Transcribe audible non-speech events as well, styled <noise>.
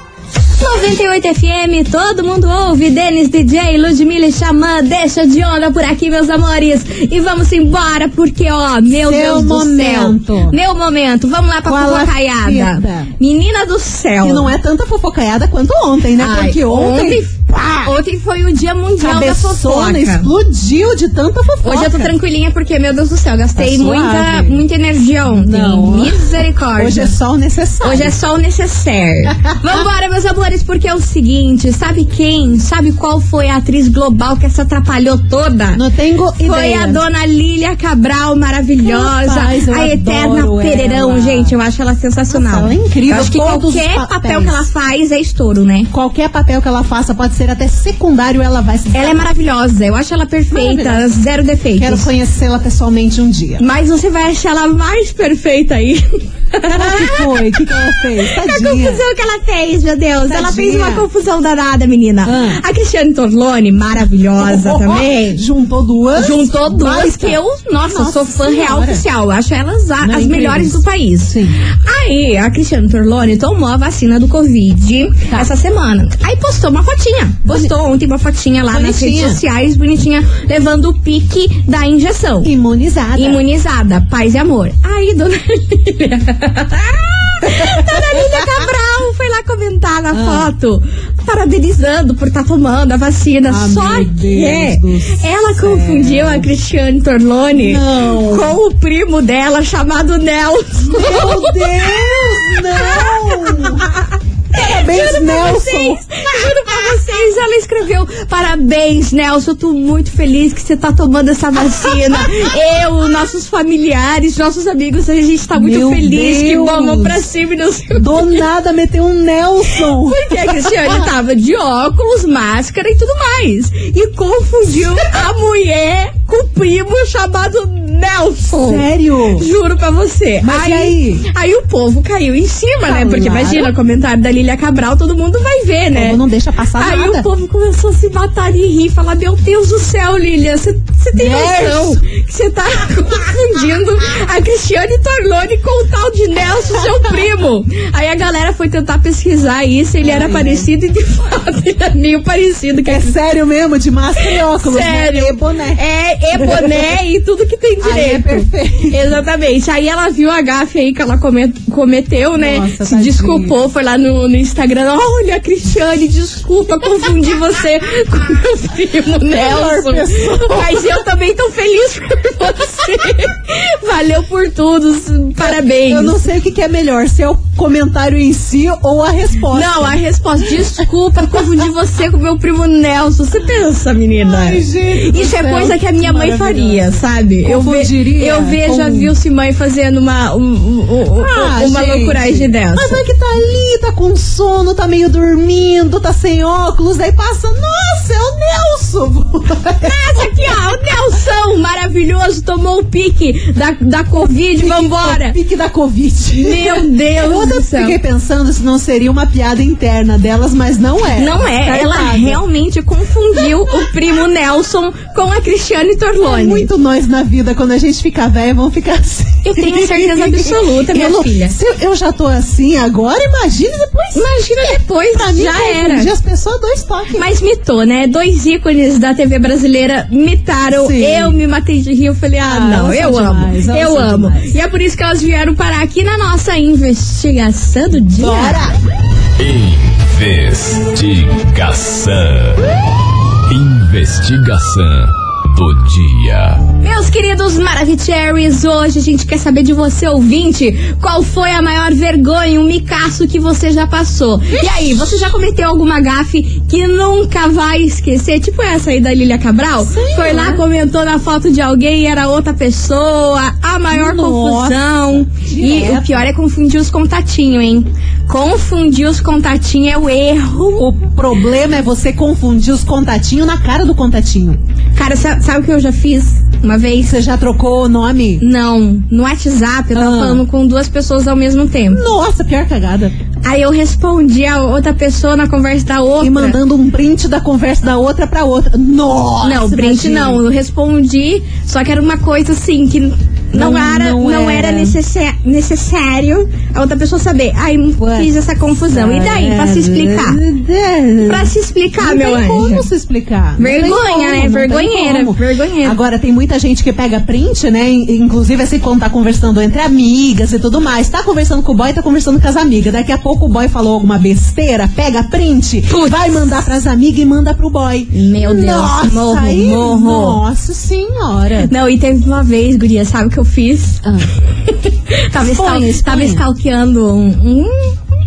98 FM, todo mundo ouve. Denis DJ, Ludmilla e Xamã, deixa de onda por aqui, meus amores. E vamos embora, porque, ó, meu Seu Deus do céu. momento. Meu momento. Vamos lá pra Qual a fofocaiada. fita? Menina do céu. Que não é tanta fofocaiada quanto ontem, né? Ai, Porque ontem, Ontem, pá, ontem foi o dia mundial da fofoca. cabeçona explodiu de tanta fofoca. Hoje eu tô tranquilinha porque, meu Deus do céu, gastei Tá muita, suave. muita energia ontem. Não. Misericórdia. Hoje é só o necessário. Hoje é só o <laughs> necessário. Vambora, meus amores, porque é o seguinte: sabe quem? Sabe qual foi a atriz global que se atrapalhou toda? Não tenho ideia. Foi a dona Lília Cabral, maravilhosa. Rapaz, eu a eterna adoro Pereirão, ela. gente. Eu acho ela sensacional. Nossa, ela é incrível, Eu acho que todos os qualquer papel papéis. que ela faz é estouro, né? Qualquer papel que ela faça, pode ser até secundário, ela vai se Ela é maravilhosa. Eu acho ela perfeita, Maravilhosa. zero defeitos. <laughs> Quero conhecê-la pessoalmente um dia. Mas você vai achar ela mais perfeita aí. é O <laughs> que foi? O que, que ela fez? A Tadinha. confusão que ela fez, meu Deus. Ela Tadinha. fez uma confusão danada, menina. Ah. A Cristiane Torlone, maravilhosa <laughs> também. Juntou duas. Juntou duas Basta. que eu, nossa, Nossa sou fã real Senhora. oficial. Eu Acho elas a- Não, as incríveis. melhores do país. Sim. Aí, a Cristiane Torlone tomou a vacina do Covid essa semana. Aí postou uma fotinha. Postou ontem uma fotinha lá nas Bonitinha. redes sociais, bonitinha, levando o pique da injeção. Imunizada. Imunizada, paz e amor. Aí, dona <laughs> Lília. dona Lília Cabral foi lá comentar na Ah. foto, parabenizando por estar tomando a vacina. Ah, Só meu que é, Deus do ela céu. confundiu a Cristiane Torlone Não. com o primo dela, chamado Nelson. Meu Deus, não! Parabéns, Nelson! Vocês, juro pra vocês, ela escreveu: Parabéns, Nelson, tô muito feliz que você tá tomando essa <laughs> vacina. Eu, nossos familiares, nossos amigos, a gente tá muito Meu feliz. Que bom, Deus. vamos pra cima e não sei o Do nada meteu um Nelson! Porque é a Cristiane tava de óculos, máscara e tudo mais. E confundiu a mulher com o primo chamado Nelson. Sério? Juro pra você. Mas e aí? aí o povo caiu em cima, né? Porque Claro. imagina, comentário da Lilia Cabral, todo mundo vai ver, né? Não deixa passar Aí nada. o povo começou a se matar e rir, falar: Meu Deus do céu, Lilian, você tem Nelson. noção que você tá <laughs> confundindo a Cristiane Torlone com o tal de Nelson, seu primo. Aí a galera foi tentar pesquisar isso, ele era parecido e de <laughs> fato ele é meio parecido. Que Uhum. É a sério mesmo, de máscara e óculos. né? Sério. E boné. É, e boné e tudo que tem direito. Aí é perfeito. Exatamente. Aí ela viu a gafe aí que ela come- cometeu, né? Nossa, Se tadinha. desculpou, foi lá no, no Instagram. Olha, Cristiane, desculpa, <laughs> confundi você com meu primo Nelson. Mas eu também tô feliz por você. Valeu por tudo, s- parabéns. Eu não sei o que, que é melhor, se é o comentário em si ou a resposta. Não, a resposta, desculpa, confundi você com meu primo Nelson. Você pensa, menina? Ai, gente do Isso é céu, coisa que a minha mãe faria, sabe? Eu, ve- Confundiria eu vejo a com- Vilce mãe fazendo uma, um- um- um- Ah, uma gente. loucuragem dessa. Mas é que tá ali, tá com sono, tá meio dormindo, tá sem óculos, aí passa, nossa, é o Nelson! <laughs> Essa aqui, ó, <laughs> o Nelson, maravilhoso, tomou o pique da, da Covid, vambora. Pique da tá, Covid. Meu Deus <laughs> Eu até do céu. fiquei pensando se não seria uma piada interna delas, mas não é. Não é, Tá ela errado. realmente confundiu o primo Nelson com a Cristiane Torlone. Muito nós na vida, quando a gente ficar velha, vão ficar assim. Eu tenho certeza absoluta, minha eu, não- filha. Se eu, eu já tô assim agora, imagina depois. Imagina depois, Pra mim, já confundir era. as pessoas, dois toques. Mas mitou, né? Dois ícones da TV brasileira mitaram. Sim. Eu me matei de rir. Eu falei, ah, Ah, não, elas eu são amo. demais, elas eu são amo. demais. E é por isso que elas vieram parar aqui na nossa investigação do dia. Bora! Investigação. Investigação do dia. Meus queridos Maravicheries, hoje a gente quer saber de você, ouvinte, qual foi a maior vergonha, um micaço que você já passou. E aí, você já cometeu alguma gafe que nunca vai esquecer? Tipo essa aí da Lilia Cabral? foi lá, comentou na foto de alguém e era outra pessoa, a maior Nossa, confusão. E direto. o pior é confundir os contatinhos, hein? Confundir os contatinhos é o erro. O problema é você confundir os contatinhos na cara do contatinho. Cara, sa- sabe o que eu já fiz uma vez? Você já trocou o nome? Não, no WhatsApp eu tava Ah. falando com duas pessoas ao mesmo tempo. Nossa, pior cagada. Aí eu respondi a outra pessoa na conversa da outra. E mandando um print da conversa da outra pra outra. Nossa! Não, print imagina. não. Eu respondi, só que era uma coisa assim que não, Não- era, não, não não era necessé- necessário a outra pessoa saber. Aí fiz essa confusão. E daí, pra se explicar? É, Pra se explicar, Não Ah, meu tem como anjo. se explicar. Não tem Vergonha, como, né? não tem Vergonheira, como. vergonheira. Agora, tem muita gente que pega print, né? In- Inclusive, assim, quando tá conversando entre amigas e tudo mais. Tá conversando com o boy, tá conversando com as amigas. Daqui a pouco o boy falou alguma besteira, pega print, vai mandar pras amigas e manda pro boy. Meu Deus, nossa, morro, aí- morro. Nossa senhora. Não, e teve uma vez, guria, sabe o que eu fiz? Ah. <laughs> tava, estal, Exponha, exponha. tava stalkeando um, um,